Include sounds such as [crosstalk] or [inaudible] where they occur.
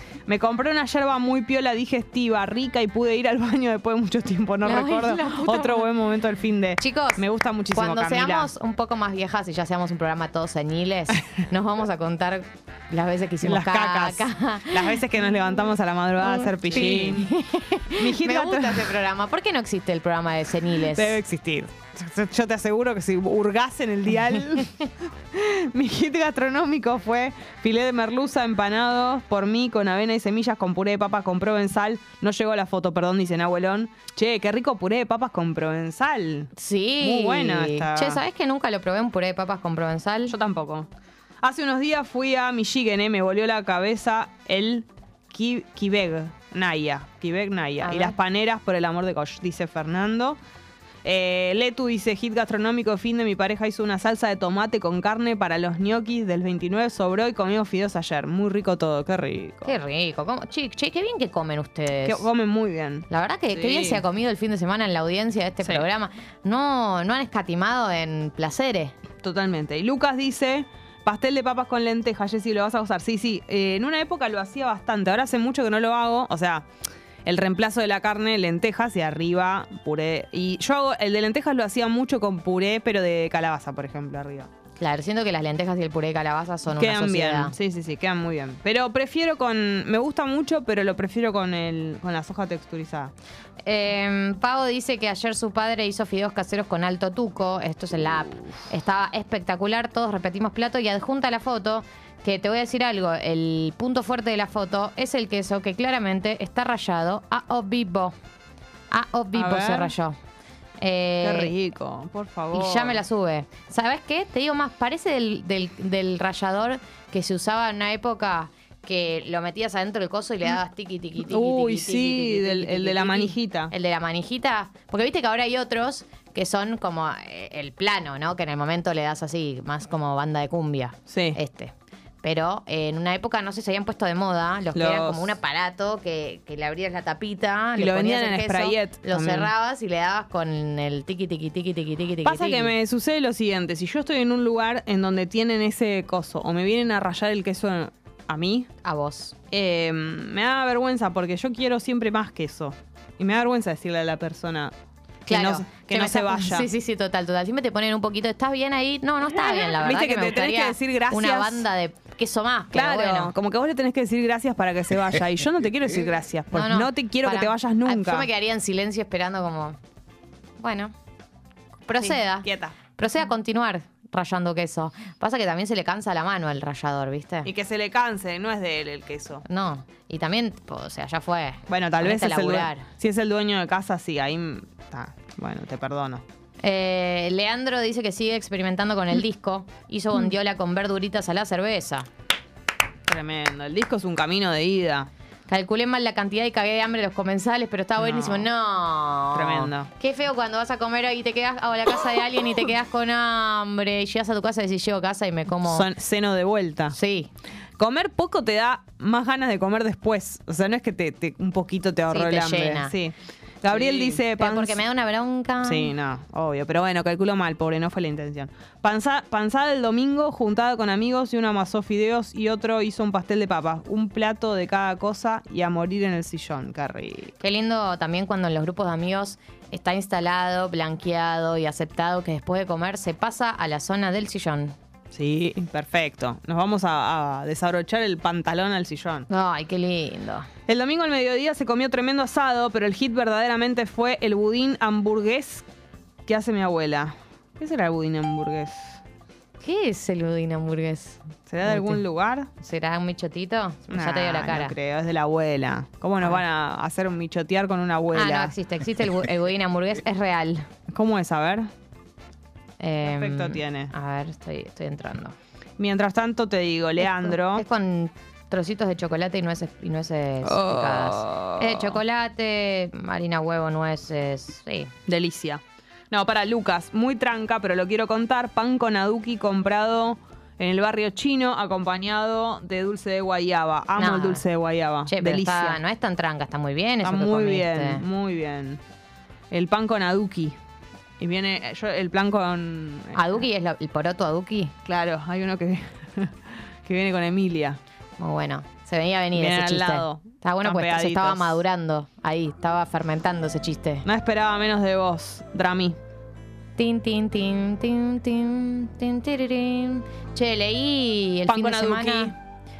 Me compré una yerba muy piola digestiva, rica y pude ir al baño después de mucho tiempo, [laughs] no Ay, recuerdo. la puta Otro buen momento del fin de. Chicos, me gusta muchísimo Cuando Camila. seamos un poco más viejas y ya seamos un programa todos [laughs] señiles, nos vamos a contar las veces que hicimos las cacas. caca. Las veces que nos levantamos a la madrugada a [laughs] hacer pillín. Mi Me hijita gusta ese programa. ¿Por qué no existe el programa de seniles? Debe existir. Yo te aseguro que si hurgás en el dial, mi hit gastronómico fue filé de merluza empanados por mí con avena y semillas con puré de papas con provenzal. No llegó la foto, perdón, dicen abuelón. Che, qué rico puré de papas con provenzal. Sí. Muy buena esta. Che, ¿sabés que nunca lo probé un puré de papas con provenzal? Yo tampoco. Hace unos días fui a Michigan, ¿eh? me volvió la cabeza el ki- Kibeg Naya. Kibeg Naya. A Y ver. las paneras, por el amor de Gosh, dice Fernando. Eh, Letu dice, hit gastronómico fin de mi pareja hizo una salsa de tomate con carne para los ñoquis del 29, sobró y comimos fideos ayer. Muy rico todo, qué rico. Qué rico. ¿Cómo? Che, che, qué bien que comen ustedes. Que comen muy bien. La verdad que qué Sí. bien se ha comido el fin de semana en la audiencia de este Sí. programa. No, no han escatimado en placeres. Totalmente. Y Lucas dice, pastel de papas con lentejas, Jessy, lo vas a gozar. Sí, sí, eh, en una época lo hacía bastante, ahora hace mucho que no lo hago, o sea, el reemplazo de la carne, lentejas y arriba puré. Y yo hago, el de lentejas lo hacía mucho con puré, pero de calabaza, por ejemplo, arriba. Claro, siento que las lentejas y el puré de calabaza son una quedan sociedad. bien, sí, sí, sí, quedan muy bien. Pero prefiero con, me gusta mucho, pero lo prefiero con, el, con la soja texturizada. Eh, Pavo dice que ayer su padre hizo fideos caseros con alto tuco. Esto es en la app. Estaba espectacular. Todos repetimos plato y adjunta la foto. Que te voy a decir algo. El punto fuerte de la foto es el queso que claramente está rayado a o vivo. A o vivo ver. se rayó. Eh, Qué rico, por favor. y ya me la sube. ¿Sabes qué? Te digo más, parece del, del, del rallador que se usaba en una época que lo metías adentro del coso y le dabas tiqui, tiqui, tiqui. Uy, tiqui, sí, tiqui, tiqui, del- tiqui, el de la tiqui. manijita. El de la manijita. Porque viste que ahora hay otros que son como eh, el plano, ¿no? Que en el momento le das así, más como banda de cumbia. Sí. Este. Pero eh, en una época no sé, se habían puesto de moda los, que eran Los- como un aparato que, que le abrías la tapita, Y le lo ponías el vendían en queso, sprayet lo también. cerrabas y le dabas con el tiqui tiqui tiqui tiqui tiqui tiqui. Pasa tiqui. que me sucede lo siguiente, si yo estoy en un lugar en donde tienen ese coso o me vienen a rayar el queso a mí, A vos. eh, me da vergüenza porque yo quiero siempre más queso. Y me da vergüenza decirle a la persona que Claro. no, se- que me no se está- [laughs] vaya. Sí, sí, sí, total, total. Siempre te ponen un poquito, ¿estás bien ahí? No, no está bien, la verdad. [laughs] Viste que me te tenés que gustaría decir gracias. Una banda de queso más, pero Claro, bueno. como que vos le tenés que decir gracias para que se vaya. Y yo no te quiero decir gracias, porque no, te quiero para- que te vayas Ah, nunca. Yo me quedaría en silencio esperando como. Bueno. Sí, Proceda. quieta. proceda a continuar rayando queso. Pasa que también se le cansa la mano al rallador, ¿viste? Y que se le canse, no es de él el queso. No. Y también, po, o sea, ya fue. Bueno, tal vez Ponete a es el laburar. dueño, si es el dueño de casa, sí, ahí está. Bueno, te perdono. Eh, Leandro dice que sigue experimentando con el disco. Hizo Mm. bondiola con verduritas a la cerveza. Tremendo. El disco es un camino de ida. Calculé mal la cantidad y cagué de hambre los comensales, pero estaba No. buenísimo. No. Tremendo. Qué feo cuando vas a comer y te quedas a la casa de alguien y te quedas con hambre. Y llegas a tu casa y decís, llego a casa y me como. Son seno de vuelta. Sí. Comer poco te da más ganas de comer después. O sea, no es que te, te- un poquito te ahorró Sí, te el hambre. llena. Sí. Gabriel dice Pero pan. porque me da una bronca. Sí, no, obvio. Pero bueno, calculo mal, pobre, no fue la intención. Panza, panzada el domingo, juntada con amigos y uno amasó fideos y otro hizo un pastel de papas. Un plato de cada cosa y a morir en el sillón, qué rico. Qué lindo también cuando en los grupos de amigos está instalado, blanqueado y aceptado que después de comer se pasa a la zona del sillón. Sí, perfecto. Nos vamos a- a desabrochar el pantalón al sillón. Ay, qué lindo. El domingo al mediodía se comió tremendo asado, pero el hit verdaderamente fue el budín hamburgués que hace mi abuela. ¿Qué será el budín hamburgués? ¿Qué es el budín hamburgués? ¿Será de algún Ente. lugar? ¿Será un michotito? Nah, Este. ya te dio la cara. Ah, No creo, es de la abuela. ¿Cómo nos van a hacer un michotear con una ah, no abuela? existe. Existe el, bu- el budín hamburgués, es [laughs] real. ¿Cómo es? A ver. Eh, Perfecto tiene. A ver, estoy, estoy entrando. Mientras tanto te digo, Leandro. Es con trocitos de chocolate y nueces, y nueces Oh. picadas. Es de chocolate, harina, huevo, nueces. Sí. Delicia. No, para Lucas, muy tranca, pero lo quiero contar. Pan con aduki comprado en el barrio chino, acompañado de dulce de guayaba. Amo Nah. el dulce de guayaba. Che, pero Ah, Delicia. está- no es tan tranca, está muy bien. Está eso que muy comiste. bien, muy bien. El pan con aduki. Y viene eh, yo, el plan con... eh, Aduki es la- el poroto aduki. [laughs] Claro, hay uno que, que viene con Emilia. Muy bueno. Se venía a venir Bien ese al chiste. lado, Está bueno están porque se pegaditos. estaba madurando ahí, estaba fermentando ese chiste. No esperaba menos de vos, Drami. Tin, tin, tin, tin, tin, tin, tirirín. Che, leí el Pan fin de con semana.